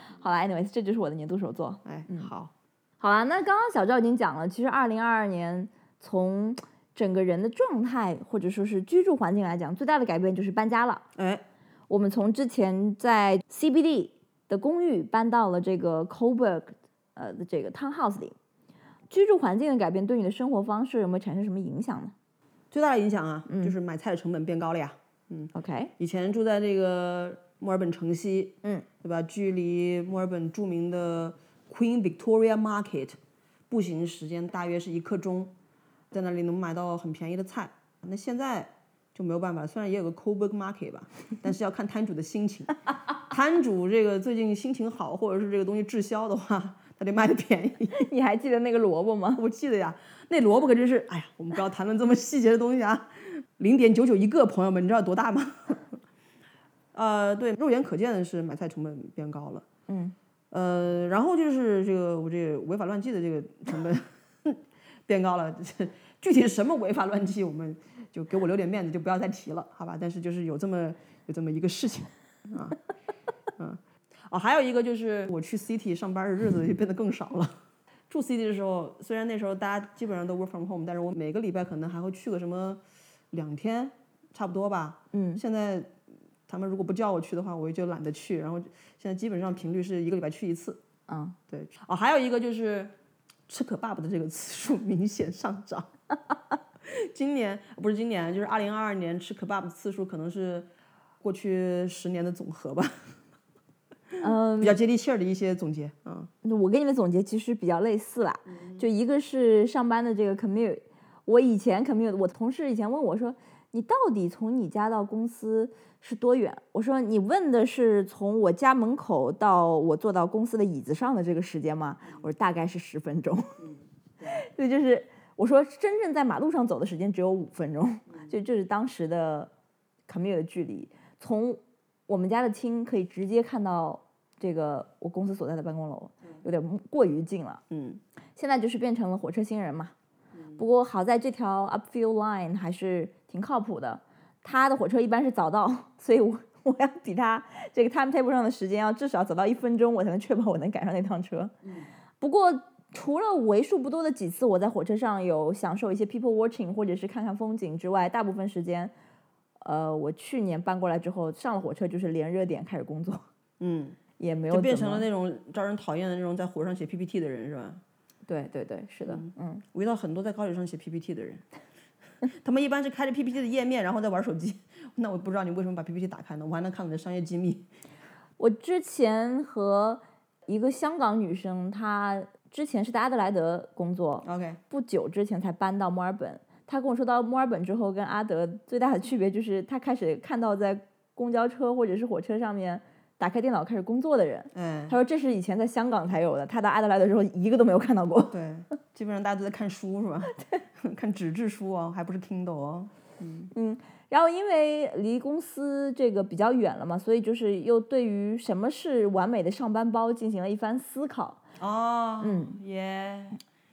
好啦 a n y w a y s 这就是我的年度手作。哎，好，好啦，那刚刚小赵已经讲了，其实二零二二年从整个人的状态或者说是居住环境来讲，最大的改变就是搬家了。哎，我们从之前在 CBD 的公寓搬到了这个 Coburg 呃的这个 townhouse 里。居住环境的改变对你的生活方式有没有产生什么影响呢最大的影响啊，就是买菜的成本变高了呀。 ？OK，以前住在这个墨尔本城西，嗯，对吧？距离墨尔本著名的 Queen Victoria Market 步行时间大约是一刻钟，在那里能买到很便宜的菜。那现在就没有办法，虽然也有个 Coburg Market 吧，但是要看摊主的心情。摊主这个最近心情好，或者是这个东西滞销的话，他得卖的便宜。 你还记得那个萝卜吗？我记得呀，那萝卜可真是，哎呀，我们不要谈论这么细节的东西啊。零点九九一个，朋友们，你知道有多大吗？ 呃，对，肉眼可见的是买菜成本变高了。嗯，呃，然后就是这个我这个违法乱纪的这个成本 变高了，就是具体是什么违法乱纪，我们就给我留点面子，就不要再提了，好吧？但是就是有这么有这么一个事情啊， 嗯，哦，还有一个就是我去 City 上班的日子就变得更少了。住 City 的时候，虽然那时候大家基本上都 work from home，但是我每个礼拜可能还会去个什么两天，差不多吧。嗯，现在他们如果不叫我去的话，我就懒得去。然后现在基本上频率是一个礼拜去一次。嗯，对。哦，还有一个就是吃可爸爸的这个次数 明显上涨。 今年不是今年，就是二零二二年吃可爸爸的次数可能是过去十年的总和吧，嗯，比较接地气儿的一些总结。嗯，我跟你的总结其实比较类似啦，就一个是上班的这个 commute，我以前 commute，我同事以前问我说，你到底从你家到公司是多远？我说你问的是从我家门口到我坐到公司的椅子上的这个时间吗？我说大概是十分钟。 对，就是我说真正在马路上走的时间只有五分钟，就就是当时的 commute 的距离。从我们家的厅可以直接看到这个我公司所在的办公楼，有点过于近了。嗯现在就是变成了火车新人嘛。不过好在这条 upfield line 还是挺靠谱的，他的火车一般是早到，所以我我要比他这个 timetable 上的时间要至少早到一分钟，我才能确保我能赶上那趟车。嗯不过除了为数不多的几次我在火车上有享受一些 people watching 或者是看看风景之外，大部分时间，呃，我去年搬过来之后上了火车就是连热点开始工作，嗯，也没有就变怎成了么那种招人讨厌的那种在火上写 PPT 的人是吧？对对对是的嗯我遇到很多在高铁上写 PPT 的人， 他们一般是开着 PPT 的页面，然后再玩手机。 那我不知道你为什么把 PPT 打开呢？我还能看你的商业机密。我之前和一个香港女生，她之前是在阿德莱德工作， OK，不久之前才搬到墨尔本。她跟我说，到墨尔本之后，跟阿德最大的区别就是，她开始看到在公交车或者是火车上面打开电脑开始工作的人。嗯，她说这是以前在香港才有的，她到阿德莱德之后一个都没有看到过。 对，基本上大家都在看书是吧？ 看纸质书哦，还不是 Kindle 哦。然后因为离公司这个比较远了嘛，所以就是又对于什么是完美的上班包进行了一番思考，哦，嗯，耶，